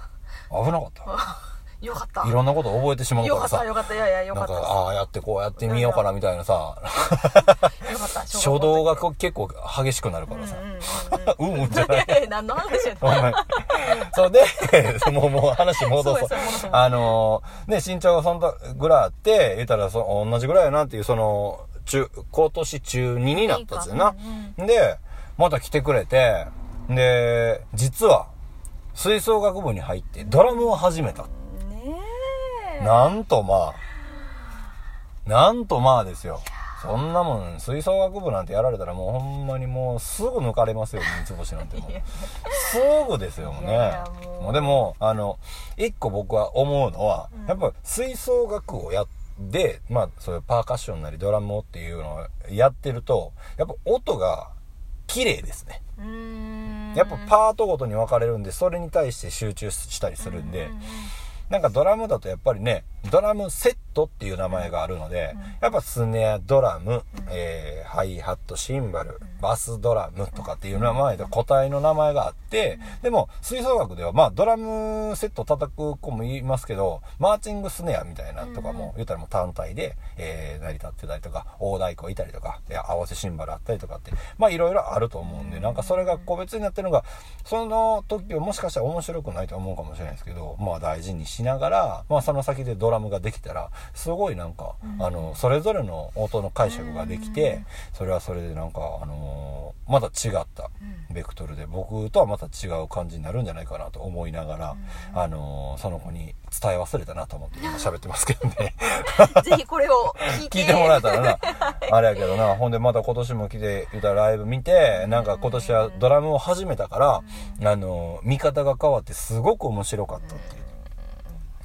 危なかっ よかったた。いろんなこと覚えてしまうからさよかった。よかったいやいやよかなんか、ったああ、やってこうやってみようかなみたいなさ、よかった初動が結構激しくなるからさ。うんうんじゃない。うん何の話やお前そうで、もう、もう話戻そう。あのー、ね、身長がそんなぐらいあって、言ったらそ同じぐらいやなっていう、その、中、今年中2になったんですよな。で、また来てくれて、で、実は、吹奏楽部に入ってドラムを始めた。ねえなんとまあ、なんとまあですよ。そんなもん、吹奏楽部なんてやられたらもうほんまにもうすぐ抜かれますよ、三つ星なんてもう。すぐですよ、ねもう。でも、あの、一個僕は思うのは、やっぱ吹奏楽をやって、まあそういうパーカッションなりドラムをっていうのをやってると、やっぱ音が綺麗ですね。やっぱパートごとに分かれるんで、それに対して集中したりするんで、なんかドラムだとやっぱりね、ドラムセットっていう名前があるので、やっぱスネア、ドラム、えーハイハット、シンバル、バスドラムとかっていう名前で個体の名前があって、でも吹奏楽ではまあドラムセット叩く子もいますけど、マーチングスネアみたいなとかも、言ったらもう単体で、えー成り立ってたりとか、大太鼓いたりとか、で合わせシンバルあったりとかって、まあいろいろあると思うんで、なんかそれが個別になってるのが、その時はもしかしたら面白くないと思うかもしれないですけど、まあ大事にしながら、まあその先でドラムができたら、すごいなんか、あの、それぞれの音の解釈ができて、それはそれでなんか、あのーまた違ったベクトルで、僕とはまた違う感じになるんじゃないかなと思いながら、あのーその子に伝え忘れたなと思って 今喋ってますけどね。ぜひこれを聞いて。聞いてもらえたらな、あれやけどな、ほんでまた今年も来て、言ったらライブ見て、なんか今年はドラムを始めたから、あの、見方が変わってすごく面白かったっていう。